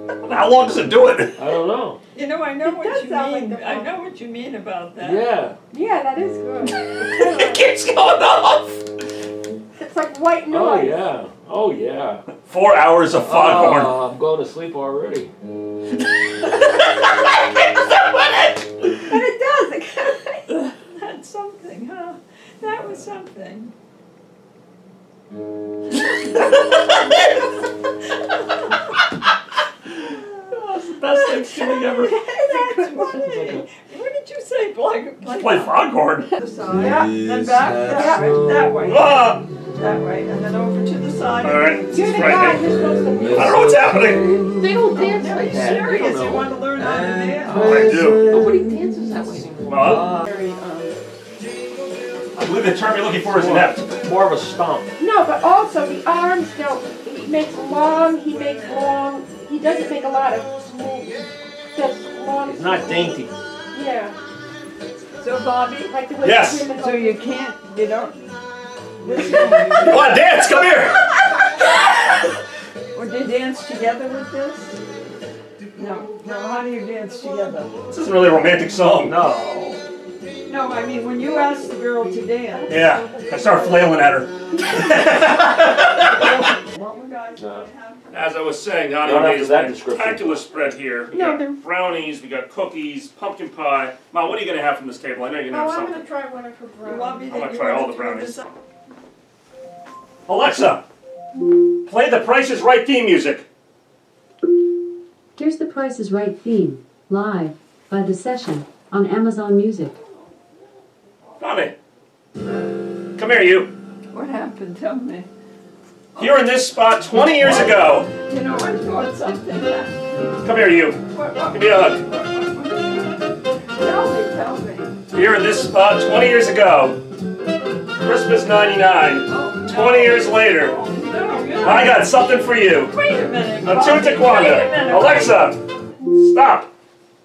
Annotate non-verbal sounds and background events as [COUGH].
[LAUGHS] How long does it do it? I don't know. You know, I know what you sound like mean. I know what you mean about that. Yeah. Yeah, that is good. [LAUGHS] It keeps going off. It's like white noise. Oh yeah. Oh yeah. Four hours of Foghorn. Oh, I'm going to sleep already. And it does. It That's [LAUGHS] something, huh? That was something. Best Thanksgiving ever. [LAUGHS] That's funny. What did you say? Play, play, Play Foghorn. Yeah, then back that way. That way. Ah! that way, and then over to the side. All right, this You're is the guy who's supposed to. I don't know what's happening. They don't dance Are like you serious? You want to learn how to dance? Oh, I do. Nobody dances that way anymore. Well, Very, um, I believe the term you're looking for is inept. More of a stomp. No, but also the arms don't. He makes long. He makes long. He doesn't make a lot of smooth. Just long. It's not dainty. Yeah, So Bobby, like the way Yes. women. so you can't, you don't, this, Come on, dance, come here. would you dance together with this? No, no, how do you dance together? This isn't really a romantic song. No. No, I mean, when you ask the girl to dance, Yeah, I start flailing at her. [LAUGHS] what would I No. have? As I was saying, Nonie Not made after us that a description. spectacular spread here. We No, got they're- brownies, we got cookies, pumpkin pie. Mom, what are you gonna have from this table? I know you're gonna Oh, have I'm something. gonna try one of her You want me brownies. to? I'm gonna you try want all to the brownies. decide? Alexa, play the Price is Right theme music. Here's the Price is Right theme, live, by The Session, on Amazon Music. Nonie, come here, you. What happened? Tell me. Here in this spot 20 years ago. You know, I thought something. Come here, you. Give me a hug. Tell me, tell me. Here in this spot 20 years ago. Christmas 99. Oh, no. 20 years later. Oh, I got something for you. Wait a minute. A Bobby, Wait a Tutaquanda. minute. Alexa, stop.